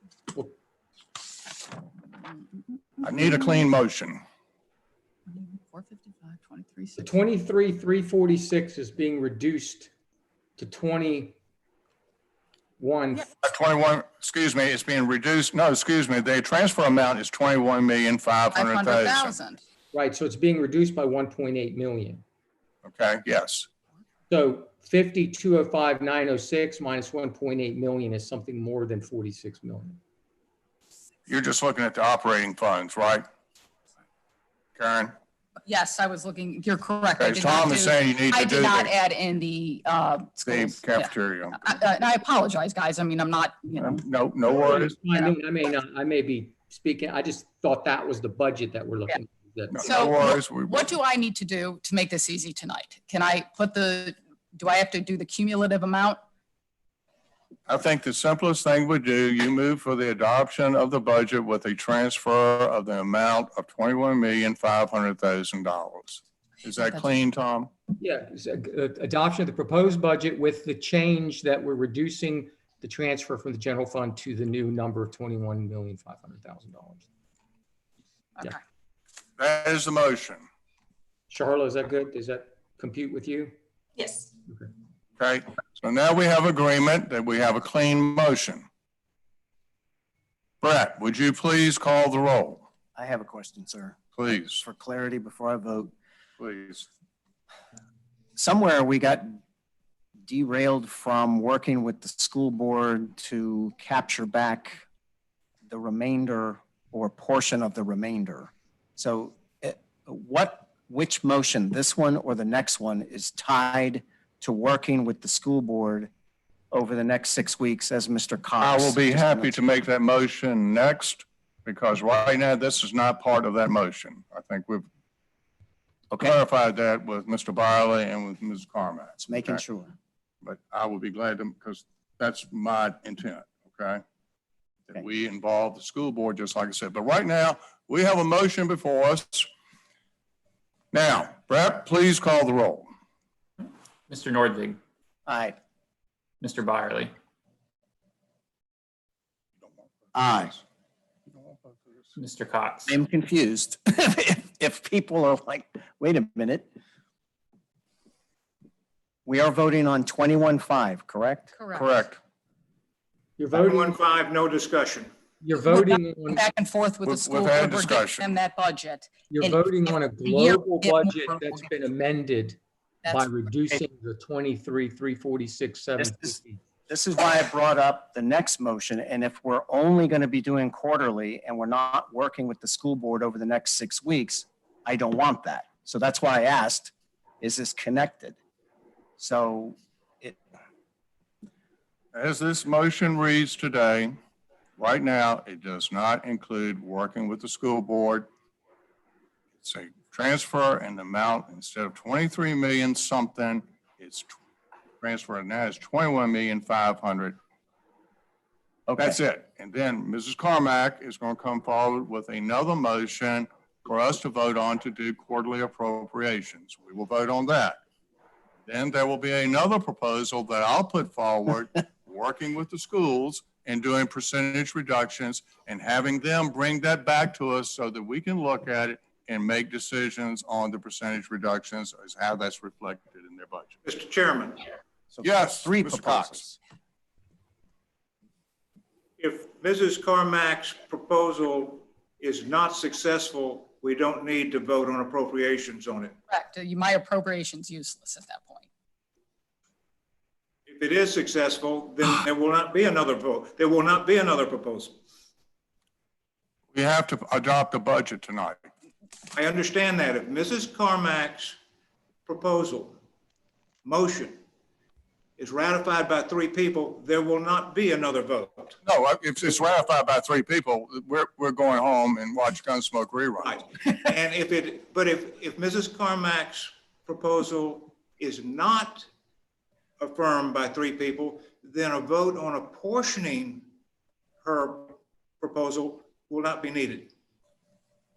I need a clean motion. Four fifty-five, twenty-three, The six. twenty-three, three forty-six is being reduced to twenty-one. Uh, Twenty-one, excuse me, it's being reduced, no, excuse me, the transfer amount is twenty-one million, five Five hundred hundred thousand. thousand. Right, so it's being reduced by one point eight million. Okay, yes, So fifty-two oh five, nine oh six minus one point eight million is something more than forty-six million. you're just looking at the operating funds, right? Karen, Yes, I was looking, you're correct. I okay, did not Tom is do- saying you need I to do did not the, add in the, uh, the schools. Yeah. cafeteria. I- I- And I apologize, guys. I mean, I'm not, you know, No, no worries, I mean, I may not, I may be speaking, I just thought that was the budget that we're looking. at. no So, no worries. We- what do I need to do to make this easy tonight? Can I put the, do I have to do the cumulative amount? I think the simplest thing we do, you move for the adoption of the budget with a transfer of the amount of twenty-one million, five hundred thousand dollars. Is that That's- clean, Tom? Yeah, it's a- a- adoption of the proposed budget with the change that we're reducing the transfer from the general fund to the new number of twenty-one million, five hundred thousand dollars. Yeah. Okay. That is the motion. Charlotte, is that good? Does that compute with you? Yes. Okay, so now we have agreement that we have a clean motion. Brett, would you please call the roll? I have a question, sir. Please, For clarity, before I vote, please. somewhere we got derailed from working with the school board to capture back the remainder or portion of the remainder. So eh, what, which motion, this one or the next one, is tied to working with the school board over the next six weeks as Mr. I Cox? will be happy to make that motion next because right now this is not part of that motion. I think we've Okay, clarified that with Mr. Byerly and with Ms. Carmack. it's making Okay. sure. But I will be glad to, because that's my intent, okay? That Okay. we involve the school board, just like I said. But right now, we have a motion before us. Now, Brett, please call the roll. Mr. Nordvig, Aye. Mr. Byerly, Aye. Mr. Cox, I'm confused. If if people are like, wait a minute. We are voting on 21.5, correct? Correct. You're voting, One five, no discussion. you're voting Go on, Back and forth with the We've- school. we've had board. We're giving discussion. Them that budget. you're And- voting on a year global we get more- budget that's been amended by That's, reducing the twenty-three, three forty-six, seven This fifty. This is why I brought up the next motion, and if we're only going to be doing quarterly and we're not working with the school board over the next six weeks, I don't want that. So that's why I asked, is this connected? So As this motion reads today, right now, it does not include working with the school board. It's a transfer and amount, instead of 23 million something, it's tw- transfer and now it's 21 million 500. Okay, That's it. And then Mrs. Carmack is going to come forward with another motion for us to vote on to do quarterly appropriations. We will vote on that. Then there will be another proposal that I'll put forward, working with the schools and doing percentage reductions and having them bring that back to us so that we can look at it and make decisions on the percentage reductions as how that's reflected in their budget. Mr. Chairman, so Yes, Three Mr. Cox. proposals. if Mrs. Carmack's proposal is not successful, we don't need to vote on appropriations on it. correct. Uh, You- My appropriation's useless at that point. If it is successful, then there will not be another vote. There will not be another proposal. We have to adopt a budget tonight. I understand that. If Mrs. Carmack's proposal, motion, is ratified by three people, there will not be another vote. No, I- if it's ratified by three people, we're, we're going home and watch Gunsmoke reruns. Right. And if it, but if, if Mrs. Carmack's proposal is not affirmed by three people, then a vote on apportioning her proposal will not be needed.